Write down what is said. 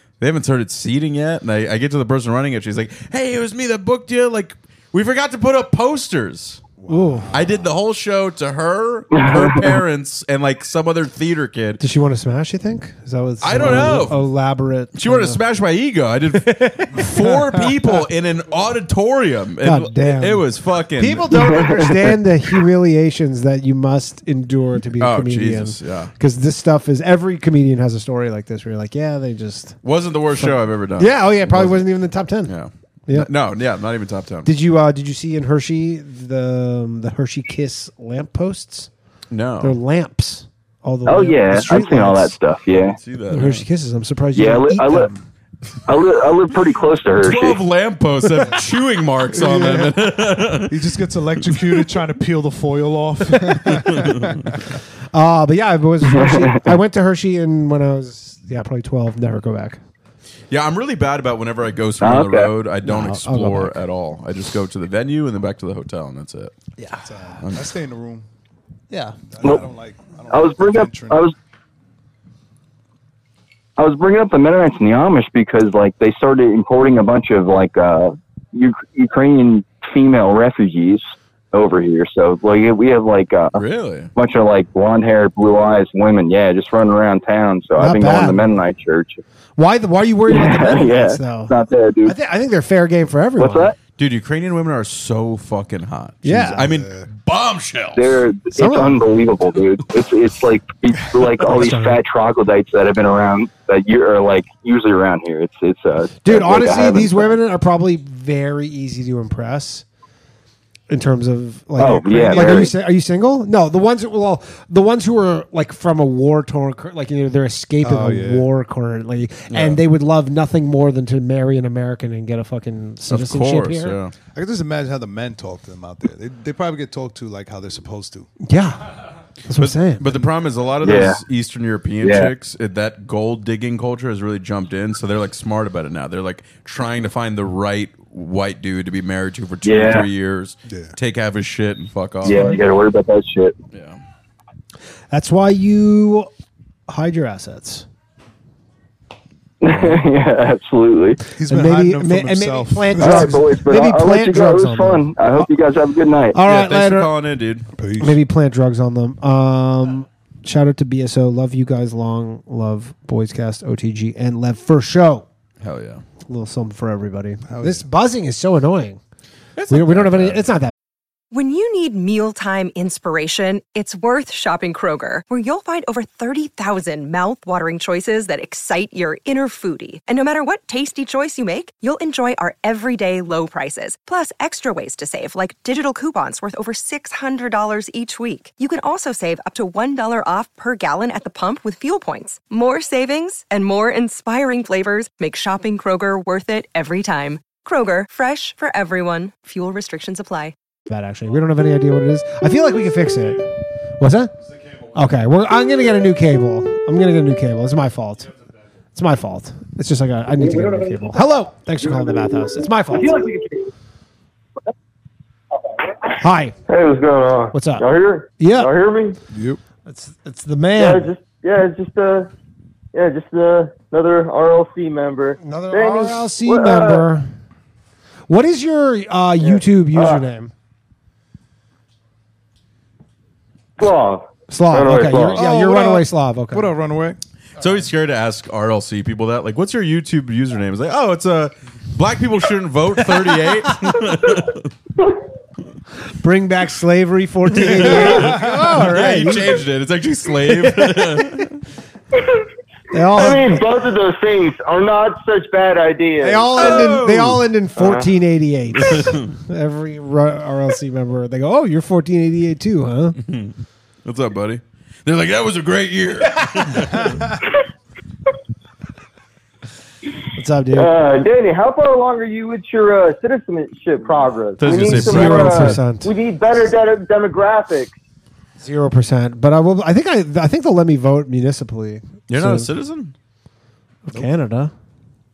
they haven't started seating yet. And I, I get to the person running it, she's like, "Hey, it was me that booked you. Like, we forgot to put up posters." Ooh. I did the whole show to her, her parents, and like some other theater kid. Did she want to smash, you think? Is that was I don't know. Elaborate. She wanted to uh, smash my ego. I did four people in an auditorium. And God damn. It was fucking. People don't understand the humiliations that you must endure to be a Oh, comedian. Jesus, yeah. Because this stuff is every comedian has a story like this where you're like, yeah, they just wasn't the worst show I've ever done. Yeah, oh yeah, it probably wasn't even the top ten. Yeah. Yeah. No, yeah, not even top 10. Did you uh did you see in Hershey the um, the Hershey Kiss lampposts? They're no. lamps. All the Oh lamp- the yeah, I've street seen all that lamps. stuff. Yeah, See The that. Hershey Kisses. I'm surprised you yeah. I, didn't li- uh, eat I, li- them. I live, I live pretty close to Twelve Hershey. lampposts have chewing marks on them. He just gets electrocuted trying to peel the foil off. Uh, but yeah, I was Hershey. I went to Hershey and when I was yeah probably twelve, never go back. Yeah, I'm really bad about whenever I go somewhere on the Okay. road, I don't No, I'll go explore back. at all. I just go to the venue and then back to the hotel, and that's it. uh, I stay in the room. Yeah. I, Nope. I don't like. I, don't I was like bringing up. attention. I was. I was bringing up the Mennonites and the Amish because, like, they started importing a bunch of like uh, U- Ukrainian female refugees over here. So, like, we have like uh, a Really? bunch of like blonde-haired, blue-eyed women. Yeah, just running around town. So Not I've been going bad. to the Mennonite church. Why? The, why are you worried about the yeah, Mennonites it's though? not there, dude. I think I think they're fair game for everyone. What's that? Dude, Ukrainian women are so fucking hot. Yeah. Jesus. I mean, bombshells. They're it's Some of them. unbelievable, dude. It's it's like it's like all these fat troglodytes that have been around that you are like usually around here. It's it's uh like Dude, I honestly, haven't- these women are probably very easy to impress in terms of like, Oh, Ukraine- yeah, like are you very. si- are you single? No, the ones that well, the ones who are like from a war torn, like you know, they're escaping Oh, a yeah. war currently, and they would love nothing more than to marry an American and get a fucking of citizenship course. here. Yeah. I can just imagine how the men talk to them out there. They, they probably get talked to like how they're supposed to. Yeah. that's what I'm saying. But the problem is a lot of Yeah. those Eastern European Yeah. chicks, eh, that gold digging culture has really jumped in. So they're like smart about it now. They're like trying to find the right white dude to be married to for two or Yeah. three years, Yeah. take half his shit and fuck off. Yeah, you gotta worry about that shit. Yeah. That's why you hide your assets. yeah, absolutely. He's And been maybe- hiding them ma- from and maybe himself. plant All right, drugs. boys, but Maybe I'll, I'll plant let you go. It drugs was on fun. I hope you guys have a good night. All Yeah, right, thanks for later. calling in, dude. Peace. Maybe plant drugs on them. Um, shout out to BSO. Love you guys long. Love Boyscast, OTG, and Lev for show. Hell yeah. A little something for everybody. Hell this yeah. buzzing is so annoying. We, we don't have any. It's not that. When you need mealtime inspiration, it's worth shopping Kroger, where you'll find over 30,000 mouthwatering choices that excite your inner foodie. And no matter what tasty choice you make, you'll enjoy our everyday low prices, plus extra ways to save, like digital coupons worth over $600 each week. You can also save up to $1 off per gallon at the pump with fuel points. More savings and more inspiring flavors make shopping Kroger worth it every time. Kroger, fresh for everyone. Fuel restrictions apply. bad actually. We don't have any idea what it is. I feel like we can fix it. What's that? Okay. Well, I'm gonna get a new cable. I'm gonna get a new cable. It's my fault. It's my fault. It's just like I, I need to get a new cable. Hello. Thanks for calling the bathhouse. It's my fault. Hi. Hey, what's going on? What's up? Y'all hear? Yeah. Y'all hear me? Yep. It's it's the Yeah, man. it's just yeah, it's just uh yeah, just uh, another RLC member. Another Danny, RLC what, uh, member. What is your uh, YouTube username? Slav. Slav. Runaway Okay. You're, Slav. yeah, Oh, you're what runaway up? Slav. Okay. What up, runaway? It's always scary to ask RLC people that. Like, what's your YouTube username? It's like, oh, it's a black people shouldn't vote 38. Bring back slavery 1488. All yeah, right. you changed it. It's actually slave. They all, I mean, both of those things are not such bad ideas. Uh-huh. they all end in, they Oh. all end in 1488. Every ru- RLC member, they go, "Oh, you're 1488 too, huh?" What's up, buddy? They're like, that was a great year. What's up, dude? Uh, Danny, how far along are you with your uh, citizenship progress? I was we gonna need say some more, uh, 0%. We need better de- demographics. Zero percent. But I will. I think I. I think they'll let me vote municipally. You're not a soon. citizen? Canada.